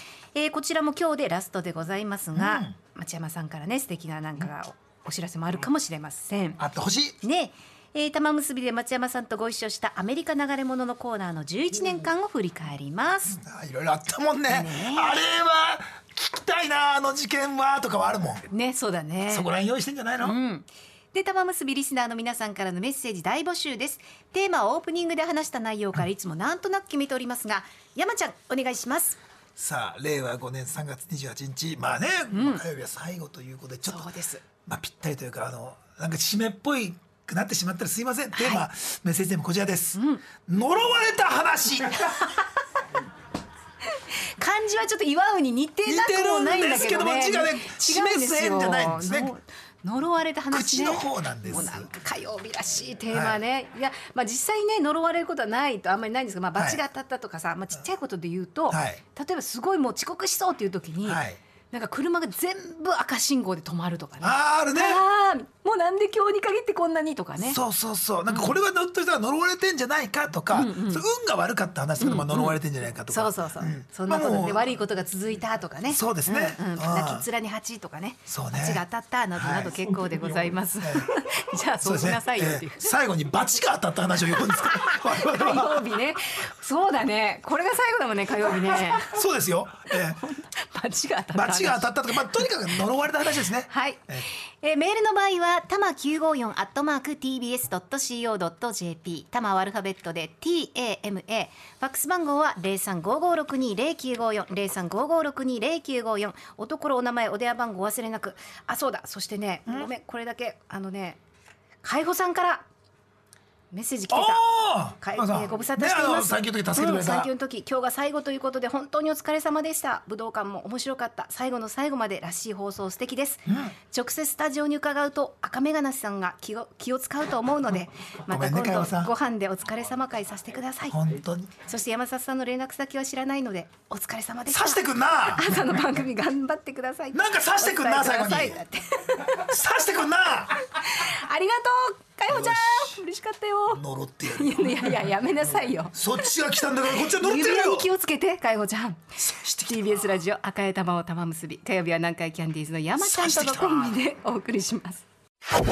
えーこちらも今日でラストでございますが、町山さんからね素敵ななんかがおお知らせもあるかもしれません。あってほしいねえー玉結びで町山さんとご一緒したアメリカ流れ物のコーナーの11年間を振り返ります。あーいろいろあったもんねあれは聞きたいなあの事件はとかはあるもんね、そうだね。そこら辺用意してんじゃないの、で玉結びリスナーの皆さんからのメッセージ大募集ですテーマはオープニングで話した内容からいつもなんとなく決めておりますが山ちゃんお願いしますさあ令和5年3月28日まあね、火曜日は最後ということでちょっとですまあ、ぴったりというかあのなんか締めっぽいくなってしまったらすいません、テーマメッセージでもこちらです、呪われた話 似漢字はちょっと祝うに似てなくもないんだけどね似てるんですけども字がね違うんですよ示せんじゃないんですねの呪われた話ね口の方なんですもうなんか火曜日らしいテーマね、い、やまあ実際ね呪われることはないとあんまりないんですがまあはい罰が当たったとかさ、まあちっちゃいことで言うと、はい例えばすごいもう遅刻しそうっていう時に、はいなんか車が全部赤信号で止まるとかねあーあるねあーもうなんで今日に限ってこんなにとかねそうそうそうなんかこれはひょっとしたら呪われてんじゃないかとか、それ運が悪かった話とか、まあ、呪われてんじゃないかとか、そうそうそう、んそんなことまあもでう悪いことが続いたとかねそうですねうんうん、うん泣きっ面に蜂とかねそうね蜂が当たったなどなはどい結構でございます、 じゃあそうしなさいよっていうえー最後にバチが当たった話を言う んですか我火々は曜日ねそうだねこれが最後だもんね火曜日 ねそうですよ、えバチが当たー、ったバチが当たったとか、まあ、とにかく呪われた話ですねはいえ。えーメールの場合はたま9 5 4アットマーク tbs ドット co ドット jp たまアルファベットで t a m a ファックス番号は零三五五六二零九五四零三五五六二零九五四おところお名前お電話番号忘れなくあそうだそしてねごめんこれだけあのね海保さんからメッセージ来てた。あかえまあさーご無沙汰していねあまのす。産休の時助けてくれうんた産休の時、今日が最後ということで本当にお疲れ様でした。武道館も面白かった。最後の最後までらしい放送素敵です。直接スタジオに伺うと赤目がなしさんが気を気を使うと思うの で、また今ごめんねかよさん度ご飯でお疲れ様会させてください。本当にそして山里さんの連絡先は知らないのでお疲れ様でした。刺してくんな 朝の番組頑張ってください。なんか刺してくんなお伝えください最後にだって刺してくんな ありがとう、かよちゃん。嬉しかった よ。呪ってやるよいやいややめなさいよ。そっちが来たんだからこっちは呪ってやる指輪よに気をつけて、かよちゃん。刺してきた TBS ラジオ赤い玉を玉結び火曜日は南海キャンディーズの山ちゃんとのコンビでお送りします